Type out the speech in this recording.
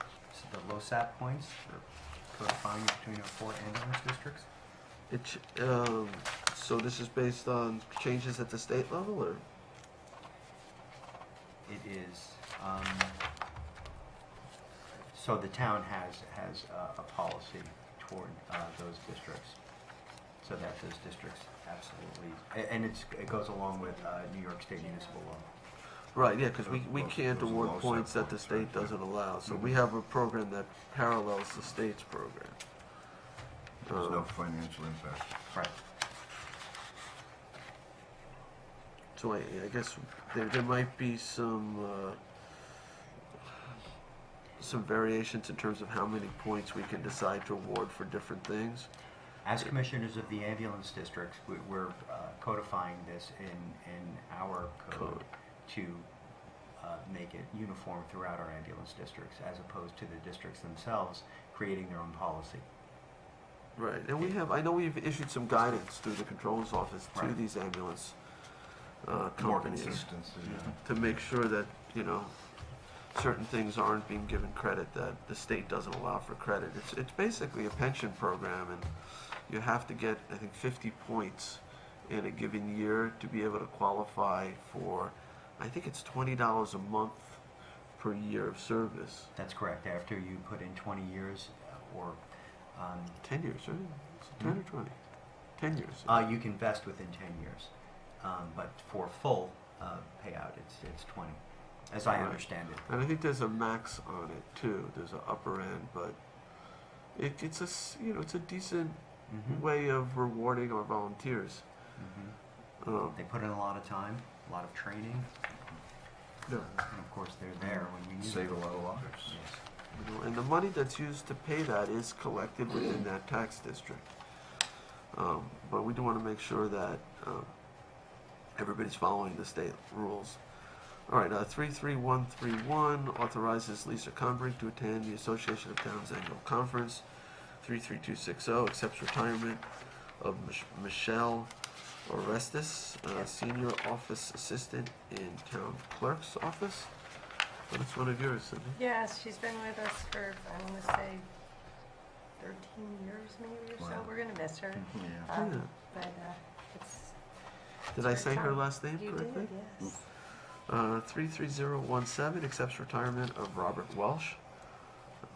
This is the LoSAP points for codifying between our four ambulance districts. It, ch- um, so this is based on changes at the state level, or? It is, um, so the town has, has uh, a policy toward uh, those districts, so that those districts absolutely, a- and it's, it goes along with uh, New York State municipal law. Right, yeah, because we, we Those- can't those are award low set points that the points, state right, yeah. Mm-hmm. doesn't allow, so we have a program that parallels the state's program. There's Um, no financial impact. Right. So I, I guess there, there might be some, uh, some variations in terms of how many points we can decide to award for different things. As commissioners of the ambulance districts, we- we're uh, codifying this in, in our code Code. to uh, make it uniform throughout our ambulance districts, as opposed to the districts themselves creating their own policy. Right, and we have, I know we've issued some guidance through the controller's office to Right. these ambulance, uh, More companies. consistency, yeah. to make sure that, you know, certain things aren't being given credit that the state doesn't allow for credit. It's, it's basically a pension program and you have to get, I think, 50 points in a given year to be able to qualify for, I think it's $20 a month per year of service. That's correct. After you put in 20 years uh, or, um, 10 years, right? Is it 10 or 20? 10 years. uh, you can vest within 10 years. Um, But for full uh, payout, it's, it's 20, as I Right. understand it. And I think there's a max on it too. There's an upper end, but it, it's a s- you know it's a decent Mhm. way of rewarding our volunteers. Mhm. Um, They put in a lot of time, a lot of training, no. and of course, they're there when we need them. Save a lot of lives. Yes. you know, and the money that's used to pay that is collected within that tax district. Um, but we do want to make sure that um, everybody's following the state rules. All right, uh, 33131 authorizes Lisa Conbrick to attend the Association of Towns Annual Conference. 33260 accepts retirement of Mich- Michelle Orestes, uh, Senior Office Assistant in Town Clerk's Office. That's one of yours, Cindy. Yes, she's been with us for, I want to say, 13 years maybe or so. Wow. We're going to miss her. Yeah. Um, Yeah. But uh, it's, Did I her say her turn. last name you correctly? did, yes. Uh, 33017 accepts retirement of Robert Welsh,